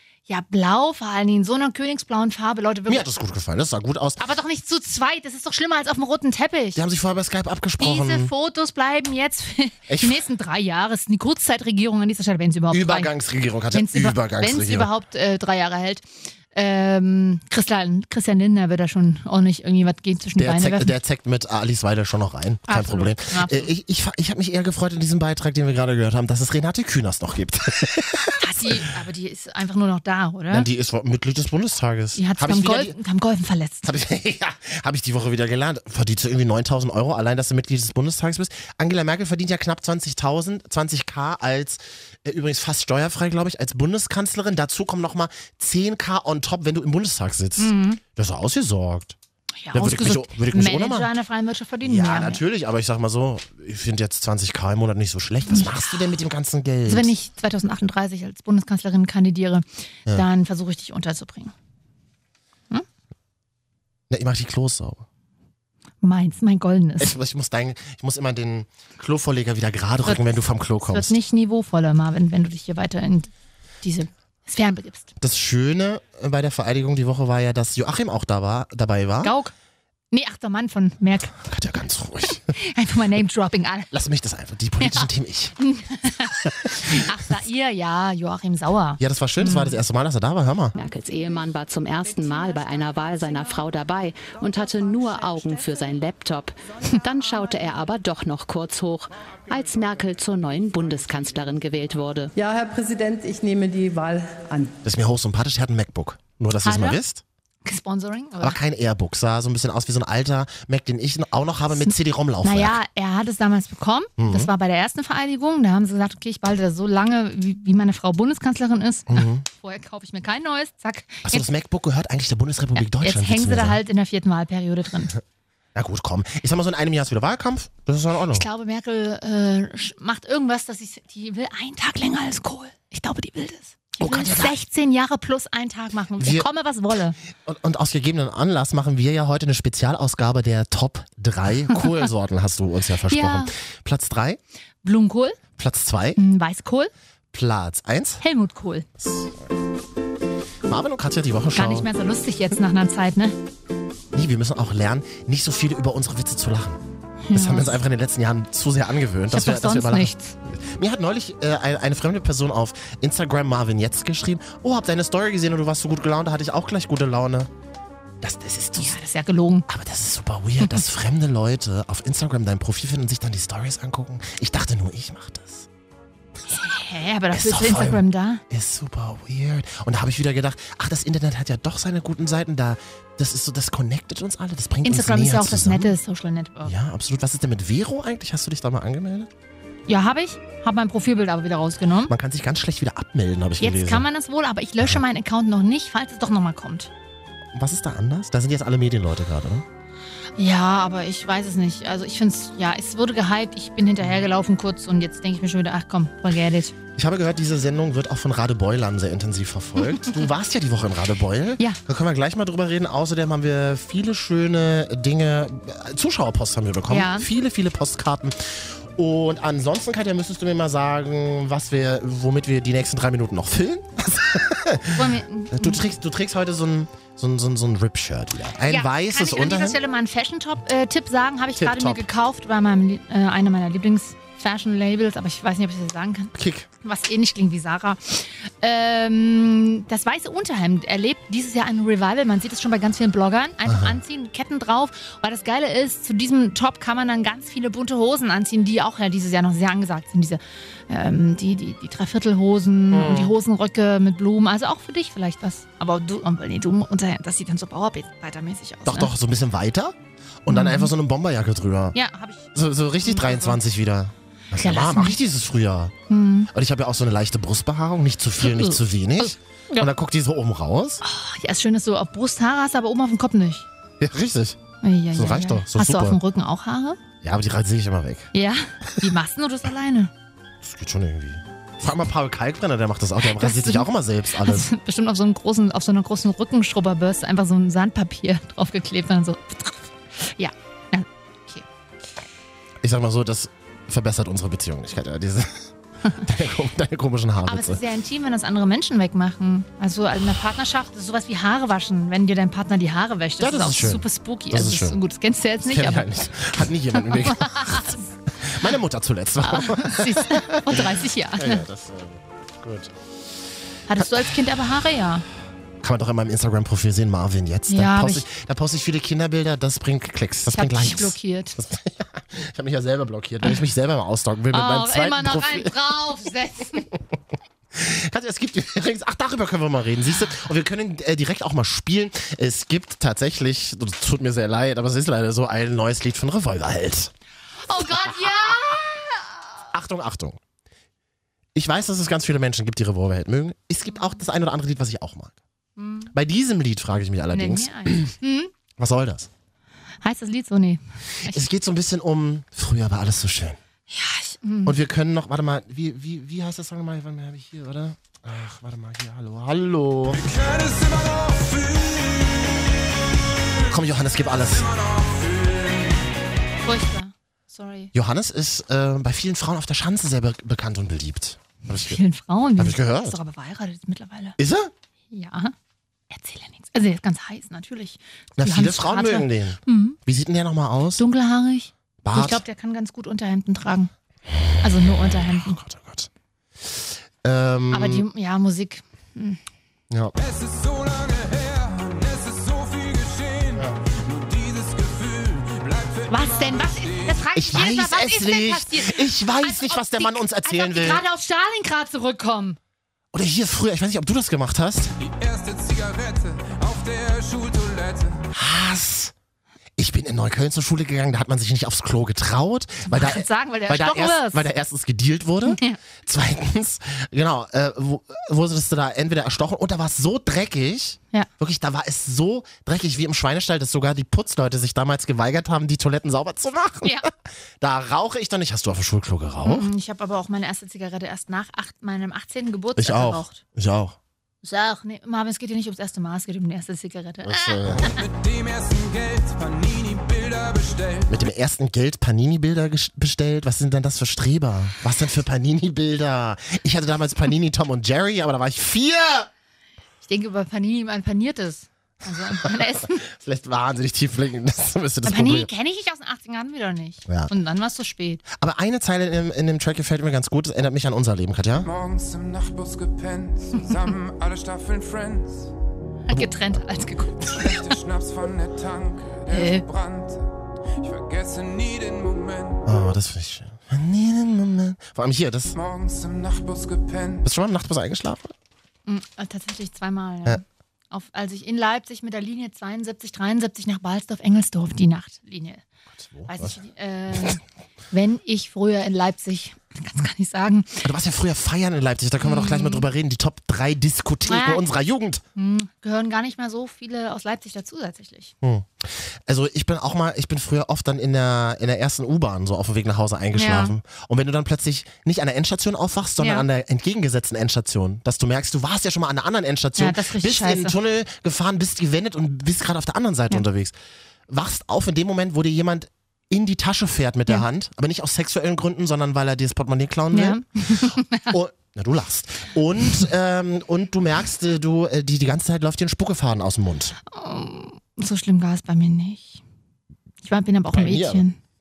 Ja, blau, vor allen Dingen in so einer königsblauen Farbe, Leute, Mir wirklich. hat das gut gefallen, das sah gut aus. Aber doch nicht zu zweit, das ist doch schlimmer als auf dem roten Teppich. Die haben sich vorher bei Skype Diese abgesprochen. Fotos bleiben jetzt für Ich- die nächsten drei Jahre. Es ist eine Kurzzeitregierung an dieser Stelle, wenn es überhaupt Übergangsregierung hatte Wenn es Übergangsregierung. überhaupt äh, drei Jahre hält. Ähm, Christian, Christian Lindner wird da schon ordentlich irgendwie was gehen zwischen die der Beine zeckt, werfen. der zeckt mit Alice Weidel schon noch rein. Kein Absolut, Problem. Äh, absolut. ich ich, fa- ich habe mich eher gefreut in diesem Beitrag, den wir gerade gehört haben, dass es Renate Künast noch gibt. Hat die, Ah, aber die ist einfach nur noch da, oder? Denn die ist Mitglied des Bundestages. die hat sich Hab ich beim, wieder Golf, beim Golfen verletzt. Habe ich, ja, hab ich die Woche wieder gelernt. Verdient so irgendwie 9000 Euro, allein, dass du Mitglied des Bundestages bist. Angela Merkel verdient ja knapp 20.000, 20k als, äh, übrigens fast steuerfrei, glaube ich, als Bundeskanzlerin. Dazu kommen nochmal 10k on top, wenn du im Bundestag sitzt. Mhm. Das ist ausgesorgt. Ja, Da würde ich mich ausgesucht. so- würde ich mich so Manager ohne machen. einer freien Wirtschaft verdienen Ja, mehr. natürlich, aber ich sag mal so, ich finde jetzt 20k im Monat nicht so schlecht. Was machst du denn mit dem ganzen Geld? Also wenn ich 2038 als Bundeskanzlerin kandidiere, dann versuche ich dich unterzubringen. Na, ich mach die Klos sauber. Meins, mein goldenes. Ich, muss- ich, muss dein, ich muss immer den Klovorleger wieder gerade rücken, wenn du vom Klo Es wird kommst. nicht niveauvoller, Marvin, wenn du dich hier weiter in diese Sphären begibst. Das Schöne bei der Vereidigung die Woche war ja, dass Joachim auch da war, dabei war. Gauk. Nee, ach, der Mann von Merck. Gott, ja, ganz ruhig. Einfach mal Name-Dropping an. Lass mich das einfach. Die politischen Themen ich. Ach, sag ihr, ja, Joachim Sauer. Ja, das war schön. Das war das erste Mal, dass er da war. Hör mal. Merkels Ehemann war zum ersten Mal bei einer Wahl seiner Frau dabei und hatte nur Augen für seinen Laptop. Dann schaute er aber doch noch kurz hoch, als Merkel zur neuen Bundeskanzlerin gewählt wurde. Ja, Herr Präsident, ich nehme die Wahl an. Das ist mir hochsympathisch. Er hat ein MacBook. Nur, dass ihr es Hat mal er? wisst. Sponsoring? Aber kein Airbook. Sah so ein bisschen aus wie so ein alter Mac, den ich auch noch habe mit CD-ROM-Laufwerk. Naja, er hat es damals bekommen. Mhm. Das war bei der ersten Vereidigung. Da haben sie gesagt, okay, ich behalte das so lange, wie, wie meine Frau Bundeskanzlerin ist. Vorher kaufe ich mir kein neues. Zack. Achso, Jetzt, Mhm. das MacBook gehört eigentlich der Bundesrepublik Deutschland. jetzt willst du hängen sie mir da sagen? halt in der vierten Wahlperiode drin. Na gut, komm. Ich sag mal so, in einem Jahr ist wieder Wahlkampf. Das ist ja in Ordnung. Ich glaube, Merkel äh, sch- macht irgendwas, dass ich. Die will einen Tag länger als Kohl. Ich glaube, die will das. Die Oh, will kann ja sein. 16 Jahre plus einen Tag machen. Wir- Ich komme, was wolle. Und, und aus gegebenem Anlass machen wir ja heute eine Spezialausgabe der Top 3 Kohlsorten, hast du uns ja versprochen. Ja. Platz 3, Blumenkohl, Platz 2, mh, Weißkohl, Platz 1. Helmut Kohl. Marvin und Katja die Woche Gar schauen. nicht mehr so lustig jetzt nach einer Zeit, ne? Nee, wir müssen auch lernen, nicht so viel über unsere Witze zu lachen. Das haben wir uns einfach in den letzten Jahren zu sehr angewöhnt, Ich dass wir, hab dass doch wir sonst immer lachen. nichts. Mir hat neulich äh, eine, eine fremde Person auf Instagram Marvin jetzt geschrieben: Oh, hab deine Story gesehen und du warst so gut gelaunt, da hatte ich auch gleich gute Laune. Das, das ist so. Ja, das ist ja gelogen. Aber das ist super weird, dass fremde Leute auf Instagram dein Profil finden und sich dann die Stories angucken. Ich dachte nur, ich mach das. Hä, aber dafür Ist ist, doch voll- Instagram da. Ist super weird. Und da habe ich wieder gedacht, ach, das Internet hat ja doch seine guten Seiten da. Das ist so, das connectet uns alle, das bringt Instagram uns ist näher ja auch das zusammen. nette Social Network. Ja, absolut. Was ist denn mit Vero eigentlich? Hast du dich da mal angemeldet? Ja, habe ich. Habe mein Profilbild aber wieder rausgenommen. Man kann sich ganz schlecht wieder abmelden, habe ich Jetzt gelesen. kann man das wohl, aber ich lösche meinen Account noch nicht, falls es doch nochmal kommt. Was ist da anders? Da sind jetzt alle Medienleute gerade, ne? Ja, aber ich weiß es nicht. Also ich finde es, ja, es wurde gehypt, ich bin hinterhergelaufen kurz und jetzt denke ich mir schon wieder, ach komm, forget it. Ich habe gehört, diese Sendung wird auch von Radebeulern sehr intensiv verfolgt. Du warst ja die Woche in Radebeul. Ja. Da können wir gleich mal drüber reden. Außerdem haben wir viele schöne Dinge, äh, Zuschauerpost haben wir bekommen. Ja. Viele, viele Postkarten. Und ansonsten, Katja, müsstest du mir mal sagen, was wir, womit wir die nächsten drei Minuten noch füllen. Wollen wir, hm. Du trägst, du trägst heute so ein, so ein, so ein, so ein Rip-Shirt wieder. Ein weißes ja, kann ich an dieser Unterhemd. Stelle mal einen Fashion-Tipp sagen? Habe ich Tip gerade mir top. gekauft bei meinem, Lie- äh, einer meiner Lieblings-Fashion-Labels, aber ich weiß nicht, ob ich das sagen kann. Kick. was ähnlich klingt wie Sarah. Ähm, das weiße Unterhemd erlebt dieses Jahr ein Revival. Man sieht es schon bei ganz vielen Bloggern. Einfach anziehen, Ketten drauf. Weil das Geile ist, zu diesem Top kann man dann ganz viele bunte Hosen anziehen, die auch ja dieses Jahr noch sehr angesagt sind. Diese, ähm, die, die, die Dreiviertelhosen Hm. und die Hosenröcke mit Blumen. Also auch für dich vielleicht was. Aber du, oh, nee, du Unterhemd, das sieht dann so bauarbeitermäßig aus. Doch, ne? doch, so ein bisschen weiter. Und Mhm. dann einfach so eine Bomberjacke drüber. Ja, habe ich. So, so richtig 23 wieder. Na Ja, Hm. klar, lass mache mich. ich dieses Frühjahr. Und ich habe ja auch so eine leichte Brustbehaarung, nicht zu viel, nicht zu wenig. Ja. Und dann guckt die so oben raus. Ach, ja, ist schön, dass du auf Brusthaare hast, aber oben auf dem Kopf nicht. Ja, richtig. Ja, So reicht doch, so Hast super. du auf dem Rücken auch Haare? Ja, aber die sehe ich immer weg. Ja, wie machst du das alleine? Das geht schon irgendwie. Frag mal Paul Kalkbrenner, der macht das auch. Der Das rasiert sich auch immer selbst alles. Also Bestimmt auf so, einem großen, auf so einer großen Rückenschrubberbürste einfach so ein Sandpapier draufgeklebt und dann so. Ja. ja. Ich sag mal so, das verbessert unsere Beziehung nicht. Katja, Diese Deine, kom- deine komischen Aber es Haarwitze. ist sehr intim, wenn das andere Menschen wegmachen. Also in einer Partnerschaft ist sowas wie Haare waschen, wenn dir dein Partner die Haare wäscht. Ja, Das, das ist auch ist schön. super spooky. Das also ist das schön. Gut, das kennst du jetzt nicht, Kenn ich halt aber eigentlich. Hat nie jemand mit mir gemacht. Meine Mutter zuletzt. siehst du, vor 30 Jahren. Ja, ja, das, äh, gut. Hattest du als Kind aber Haare, ja. Kann man doch in meinem Instagram-Profil sehen, Marvin jetzt. Da, Ja, aber poste ich, da poste ich viele Kinderbilder, das bringt Klicks, das Ich hab bringt dich Likes. blockiert. Das, ich habe mich ja selber blockiert, wenn ich mich selber mal ausdocken will mit meinem Auch zweiten immer noch Profil. einen draufsetzen. Katja, es gibt übrigens, ach, darüber können wir mal reden, siehst du? Und wir können äh, direkt auch mal spielen. Es gibt tatsächlich, das tut mir sehr leid, aber es ist leider so, ein neues Lied von Revolverheld. Oh Gott, ja! Achtung, Achtung. Ich weiß, dass es ganz viele Menschen gibt, die Revolverheld mögen. Es gibt auch das ein oder andere Lied, was ich auch mag. Hm. Bei diesem Lied frage ich mich Nenn allerdings, mir einen. was soll das? Heißt das Lied so? Nee. Es geht so ein bisschen um, früher war alles so schön. Mhm. Und wir können noch, warte mal, wie, wie, wie heißt der Song mal? Wann habe ich hier, oder? Ach, warte mal, hier, hallo, hallo. Komm, Johannes, gib alles. Furchtbar. Sorry. Johannes ist äh, bei vielen Frauen auf der Schanze sehr be bekannt und beliebt. Hab ich ge Vielen Frauen. Hab ich gehört. Ist doch aber verheiratet mittlerweile. ist er? Ja. Erzähle nichts. Also, der ist ganz heiß, natürlich. Na, Johannes viele Frauen Strate. mögen den. Mhm. Wie sieht denn der nochmal aus? Dunkelhaarig. Bart? Ich glaube, der kann ganz gut Unterhemden tragen. Also nur oh Unterhemden. Gott, oh Gott. Ähm, Aber die, ja, Musik. ja. Was denn? Was ist, das frage ich, Ich jedes Mal, weiß was es ist denn nicht. passiert? Ich weiß Als nicht, ob was der die- Mann uns als erzählen ob die will. gerade aus Stalingrad zurückkommen. Oder hier früher, ich weiß nicht, ob du das gemacht hast. Hass. Ich bin in Neukölln zur Schule gegangen, da hat man sich nicht aufs Klo getraut, weil da, Ich würd sagen, weil du weil da, erstochen erst, wirst. weil da erstens gedealt wurde. Zweitens, genau, äh, wo- wurdest du da entweder erstochen und da war es so dreckig. Ja. Wirklich, da war es so dreckig wie im Schweinestall, dass sogar die Putzleute sich damals geweigert haben, die Toiletten sauber zu machen. Ja. Mhm. Hm, Da rauche ich doch nicht. Hast du auf dem Schulklo geraucht? Ich habe aber auch meine erste Zigarette erst nach acht, meinem 18. Geburtstag Ich auch. geraucht. Ich auch. Ist auch, nee, Marvin, es geht ja nicht ums erste Mal, es geht um die erste Zigarette. Das, Ah, äh, Mit dem ersten Geld Panini-Bilder ges- bestellt? Was sind denn das für Streber? Was denn für Panini-Bilder? Ich hatte damals Panini Tom und Jerry, aber da war ich vier. ich denke über Panini an paniertes. Also an Essen. Das lässt wahnsinnig tief blicken. Das müsste das Aber Panini Problem. kenne ich nicht aus den 80 Jahren wieder nicht. Ja. Und dann war es zu spät. Aber eine Zeile in, dem- in dem Track gefällt mir ganz gut. Das erinnert mich an unser Leben, Katja. Morgens im Nachtbus gepennt, zusammen alle Staffeln Friends. Getrennt als geguckt. Äh, Der Schnaps von der Tanke, Hä? der brannte. Ich vergesse nie den Moment. Oh, das finde ich schön. An jedem Moment. Vor allem hier, das. Morgens im Nachtbus gepennt. Bist du schon mal im Nachtbus eingeschlafen? Mm, äh, Tatsächlich zweimal. Ja. Ja. Auf, als ich in Leipzig mit der Linie 72, 73 nach Balsdorf-Engelsdorf, die Nachtlinie. Wo? Weiß Was? ich, äh, wenn ich früher in Leipzig, kann es gar nicht sagen, Du warst ja früher feiern in Leipzig, da können wir doch gleich mal drüber reden. Die Top 3 Diskotheken Ah. unserer Jugend. hm, gehören gar nicht mehr so viele aus Leipzig dazu tatsächlich. Also ich bin auch mal, ich bin früher oft dann in der, in der ersten U-Bahn so auf dem Weg nach Hause eingeschlafen. Und wenn du dann plötzlich nicht an der Endstation aufwachst, sondern Ja. an der entgegengesetzten Endstation, dass du merkst, du warst ja schon mal an der anderen Endstation, Ja, das ist richtig bist in den scheiße. Tunnel gefahren, bist gewendet und bist gerade auf der anderen Seite Ja. unterwegs. Wachst auf in dem Moment, wo dir jemand in die Tasche fährt mit der Ja. Hand, aber nicht aus sexuellen Gründen, sondern weil er dir das Portemonnaie klauen will. Ja. Und, na, du lachst. Und, ähm, und du merkst, äh, du, äh, die, die ganze Zeit läuft dir ein Spuckefaden aus dem Mund. So schlimm war es bei mir nicht. Ich war, bin aber auch Bei ein mir Mädchen.